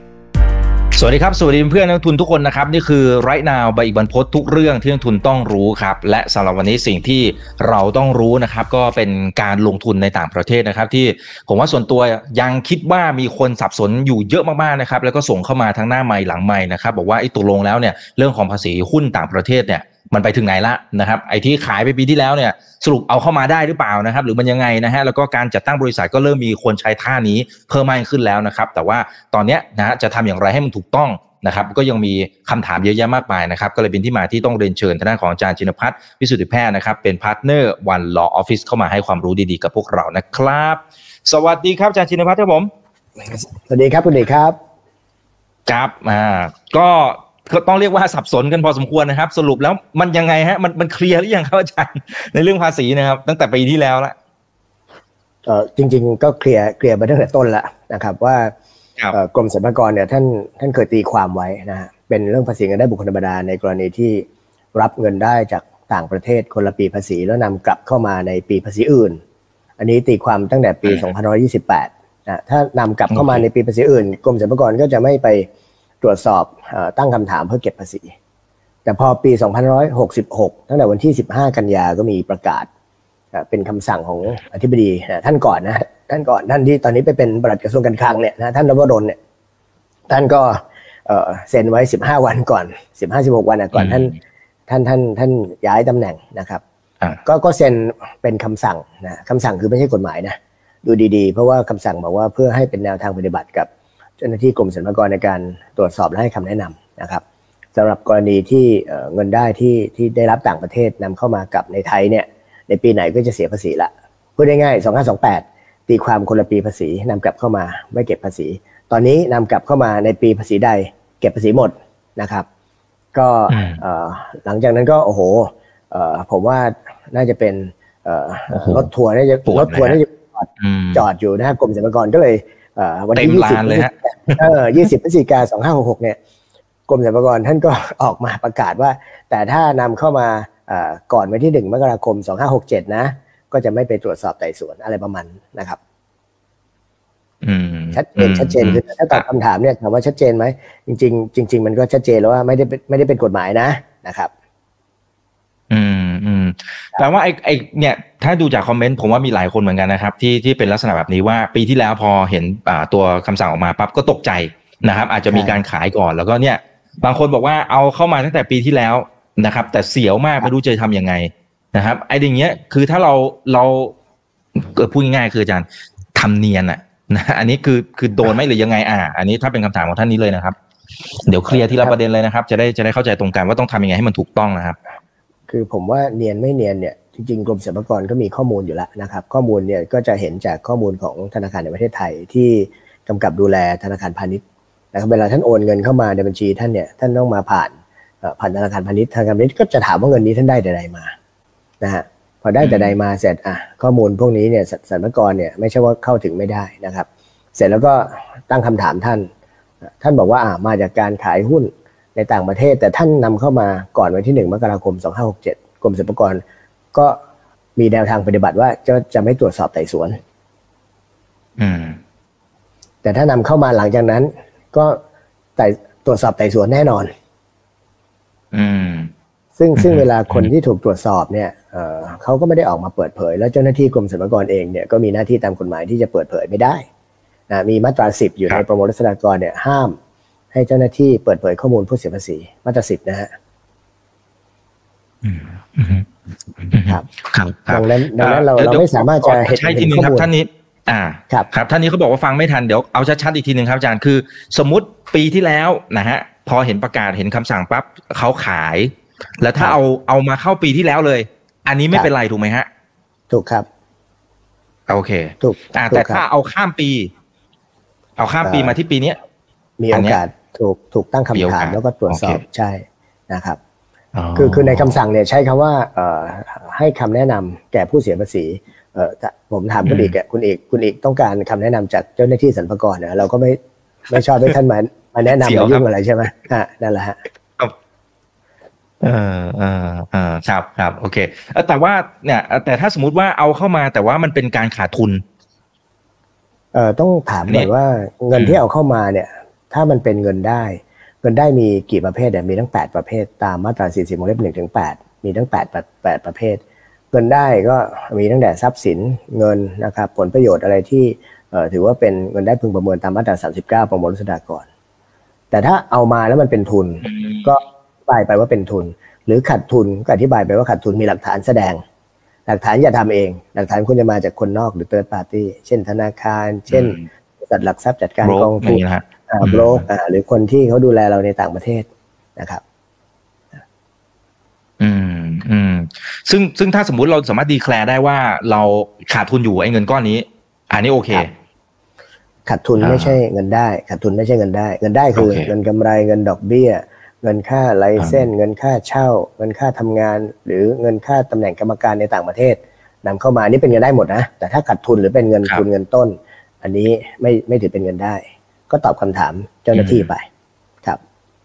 สวัสดีครับ สวัสดีเพื่อนนักทุนทุกคนนะครับ นี่คือไรนาวใบอีกบรรพททุกเรื่องที่นักทุนต้องรู้ครับ และสำหรับวันนี้สิ่งที่เราต้องรู้นะครับ ก็เป็นการลงทุนในต่างประเทศนะครับ ที่ผมว่าส่วนตัวยังคิดว่ามีคนสับสนอยู่เยอะมากๆนะครับ แล้วก็ส่งเข้ามาทั้งหน้าไม้หลังไม้นะครับ บอกว่าไอ้ตกลงแล้วเนี่ยเรื่องของภาษีหุ้นต่างประเทศเนี่ย มันไปถึงไหนละนะครับไอ้ที่ขายไปปีที่แล้วเนี่ยสรุปเอาเข้ามาได้หรือเปล่านะครับ หรือมันยังไงนะฮะแล้วก็การจัดตั้งบริษัทก็เริ่มมีคนใช้ท่านี้เพิ่มมากขึ้นแล้วนะครับ แต่ว่าตอนเนี้ยนะฮะจะทำอย่างไรให้มันถูกต้องนะครับก็ยังมีคำถามเยอะแยะมากมายนะครับ ก็เลยเป็นที่มาที่ต้องเรียนเชิญทางด้านของอาจารย์จินพัฒน์วิสุทธิแพทย์นะครับ เป็นพาร์ทเนอร์วันลอออฟฟิศเข้ามาให้ความรู้ดีๆกับพวกเรานะครับ สวัสดีครับอาจารย์จินพัฒน์ครับผม สวัสดีครับคุณเอกครับครับอ่าก็ก็ ต้องเรียกว่าสับสนกันพอสมควรนะครับ สรุปแล้วมันยังไงฮะ มันมันเคลียร์หรือยังครับอาจารย์ในเรื่องภาษีนะครับ ตั้งแต่ปีที่แล้วละเอ่อจริง ๆ ก็เคลียร์เคลียร์มาตั้งแต่ต้นแล้วนะครับ ว่าเอ่อกรมสรรพากรเนี่ยท่านท่านเคยตีความไว้นะฮะเป็นเรื่องภาษีเงินได้บุคคลธรรมดาในกรณีที่รับเงินได้จากต่างประเทศคนละปีภาษีแล้วนำกลับเข้ามาในปีภาษีอื่น อันนี้ตีความตั้งแต่ปี 2528นะถ้านำกลับเข้ามาในปีภาษีอื่น กรมสรรพากรก็จะไม่ไป ตรวจสอบเอ่อตั้งคำถามเพื่อเก็บภาษี แต่พอปี 2566 ตั้งแต่วันที่ 15 กันยาก็มีประกาศอะเป็นคำสั่งของอธิบดีนะท่านก่อนนะท่านก่อนท่านที่ตอนนี้ไปเป็นปลัดกระทรวงการคลังเนี่ยนะท่านรวดลเนี่ยท่านก็เอ่อเซ็นไว้ 15 วันก่อน 15-16 วันนะก่อนท่านท่านท่านท่านย้ายตำแหน่งนะครับอ่าก็ก็เซ็นเป็นคำสั่งนะคำสั่งคือไม่ใช่กฎหมายนะดูดีๆ เพราะว่าคำสั่งบอกว่าเพื่อให้เป็นแนวทางปฏิบัติกับ เจ้าหน้าที่กรมสรรพากรในการตรวจสอบและให้คำแนะนำนะครับสำหรับกรณีที่เอ่อเงินได้ที่ที่ได้รับต่างประเทศนำเข้ามากับในไทยเนี่ยในปีไหนก็จะเสียภาษีละพูดง่ายๆ2528 ตีความคนละปีภาษีนำกลับเข้ามาไม่เก็บภาษี ตอนนี้นำกลับเข้ามาในปีภาษีใดเก็บภาษีหมดนะครับ ก็อืมเอ่อหลังจากนั้นก็โอ้โหเอ่อผมว่าน่าจะเป็นเอ่อโอ้โหรถทัวร์น่าจะปวดรถทัวร์เลยฮะน่าจะอืมจอดอยู่นะฮะกรมสรรพากรก็เลยเอ่อ วันที่เต็มยี่ลาสิบนเลยฮะเออยี่สิบพฤศจิกาสองห้าหกหกเนี่ยกรมสรรพากรท่านก็ออกมาประกาศว่า แต่ถ้านำเข้ามาเอ่อก่อนวันที่หนึ่งมกราคมสองห้าหกเจ็ดนะ ก็จะไม่ไปตรวจสอบไต่สวนอะไรประมาณนะครับอืมชัดเจนชัดเจนคือถ้าตอบคำถามเนี่ยถามว่าชัดเจนไหมจริง ๆ จริง ๆ มันก็ชัดเจนแล้วว่าไม่ได้เป็นไม่ได้เป็นกฎหมายนะนะครับอืมอืม แต่ว่าไอ้ไอ้เนี่ยถ้าดูจากคอมเมนต์ผมว่ามีหลายคนเหมือนกันนะครับที่ที่เป็นลักษณะแบบนี้ว่าปีที่แล้วพอเห็นอ่าตัวคำสั่งออกมาปั๊บก็ตกใจนะครับ อาจจะมีใช่การขายก่อนแล้วก็เนี่ย บางคนบอกว่าเอาเข้ามาตั้งแต่ปีที่แล้วนะครับ แต่เสียวมากไม่รู้จะทำยังไงนะครับ ไอ้อย่างเงี้ยคือถ้าเราเราเกิดพูดง่ายๆคืออาจารย์ทำเนียนอะนะอันนี้คือคือโดนไหมหรือยังไงอ่า อันนี้ถ้าเป็นคำถามของท่านนี้เลยนะครับ เดี๋ยวเคลียร์ทีละประเด็นเลยนะครับ จะได้จะได้เข้าใจตรงกันว่าต้องทำยังไงให้มันถูกต้องนะครับ คือผมว่าเนียนไม่เนียนเนี่ยจริงๆกรมสรรพากรก็มีข้อมูลอยู่แล้วนะครับ ข้อมูลเนี่ยก็จะเห็นจากข้อมูลของธนาคารในประเทศไทยที่กำกับดูแลธนาคารพาณิชย์นะครับเวลาท่านโอนเงินเข้ามาในบัญชีท่านเนี่ยท่านต้องมาผ่านผ่านธนาคารพาณิชย์ธนาคารพาณิชย์ก็จะถามว่าเงินนี้ท่านได้แต่ใดมานะฮะพอได้แต่ใดมาเสร็จอะข้อมูลพวกนี้เนี่ยสรรพากรเนี่ยไม่ใช่ว่าเข้าถึงไม่ได้นะครับ เสร็จแล้วก็ตั้งคำถามท่าน ท่านบอกว่าอะมาจากการขายหุ้น ในต่างประเทศ แต่ท่านนำเข้ามาก่อนวันที่หนึ่งมกราคม 2567 กรมสรรพากรก็มีแนวทางปฏิบัติว่าจะจะไม่ตรวจสอบไต่สวน อืม แต่ถ้านำเข้ามาหลังจากนั้น ก็ไต่ตรวจสอบไต่สวนแน่นอน อืม ซึ่งอืมซึ่งเวลาคนที่ถูกตรวจสอบเนี่ยเอ่อเขาก็ไม่ได้ออกมาเปิดเผย แล้วเจ้าหน้าที่กรมสรรพากรเองเนี่ยก็มีหน้าที่ตามกฎหมายที่จะเปิดเผยไม่ได้นะมีมาตราสิบอยู่ในประมวลรัษฎากรเนี่ยห้าม ให้เจ้าหน้าที่เปิดเผยข้อมูลผู้เสียภาษีมาตราสิบนะฮะอืมอืมอืมครับครับครัดับงนั้นดังนั้นเราอ่อเราดี๋ยวไม่สามารถจะเห็นใช่ทีเห็นนึงข้อครับมูลท่านนี้ อ่าครับครับท่านนี้เขาบอกว่าฟังไม่ทันเดี๋ยวเอาชัดๆอีกทีหนึ่งครับอาจารย์คือ สมมติปีที่แล้วนะฮะพอเห็นประกาศเห็นคำสั่งปั๊บเขาขาย แล้วถ้าครับเอาเอามาเข้าปีที่แล้วเลย อันนี้ไม่ครับเป็นไรถูกไหมฮะ ถูกครับโอเคถูกอ่าถูแต่กคถ้ารับเอาข้ามปี เอาข้ามปีเอ่อมาที่ปีเนี้ยมีอัโอนเนี้ยกาส ถูกถูกตั้งมีคำโอกาถาสมแล้วก็ตรวจสอบโอเคใช่นะครับคือคือในคำสั่งเนี่ยใช้คำว่าเอ่อให้คำแนะนำแก่ผู้เสียภาษีเอ่อถ้าผมถามคุณเอกอะคุณเอกคุณเอกต้องการคำแนะนำจากเจ้าหน้าที่สรรพากรนะเราก็ไม่ไม่ชอบให้ท่านมามาแนะนำเสียวมาครัยุ่บงอะไรใช่ไหมอ่านั่นแหละฮะเออเออเออครับครับโอเคแต่ว่าเนี่ยแต่ถ้าสมมติว่าเอาเข้ามาแต่ว่ามันเป็นการขาดทุนเอ่อต้องถามก่อนว่าเงินที่เอาเข้ามาเนี่ย ถ้ามันเป็นเงินได้ เงินได้มีกี่ประเภทเนี่ยมีทั้งแปดประเภท ตามมาตราสี่สิบวงเล็บหนึ่งถึงแปดมีทั้งแปดแปดประเภท เงินได้ก็มีตั้งแต่ทรัพย์สินเงินนะครับผลประโยชน์อะไรที่ถือว่าเป็นเงินได้พึงประเมินตามมาตราสามสิบเก้าประมวลรัษฎากรแต่ถ้าเอามาแล้วมันเป็นทุน ก็อธิบายไปว่าเป็นทุน หรือขาดทุนก็อธิบายไปว่าขาดทุนมีหลักฐานแสดง หลักฐานอย่าทำเอง หลักฐานควรจะมาจากคนนอกหรือเติร์ดปาร์ตี้เช่นธนาคาร เช่นบริษัทหลักทรัพย์จัดการกองทุน โบรกหรือคนที่เขาดูแลเราในต่างประเทศนะครับ อืมอืมซึ่งซึ่งถ้าสมมุติเราสามารถดีแคลร์ได้ว่าเราขาดทุนอยู่ไอ้เงินก้อนนี้ อันนี้โอเค ขาดทุนไม่ใช่เงินได้ ขาดทุนไม่ใช่เงินได้ เงินได้คือเงินกำไรเงินดอกเบี้ย เงินค่าไลเซนเงินค่าเช่า เงินค่าทำงาน หรือเงินค่าตำแหน่งกรรมการในต่างประเทศนำเข้ามานี่เป็นเงินได้หมดนะแต่ถ้าขาดทุนหรือเป็นเงินทุนเงินต้น อันนี้ไม่ไม่ถือเป็นเงินได้ ก็ตอบคำถามเจ้าหน้าที่ไป ครับ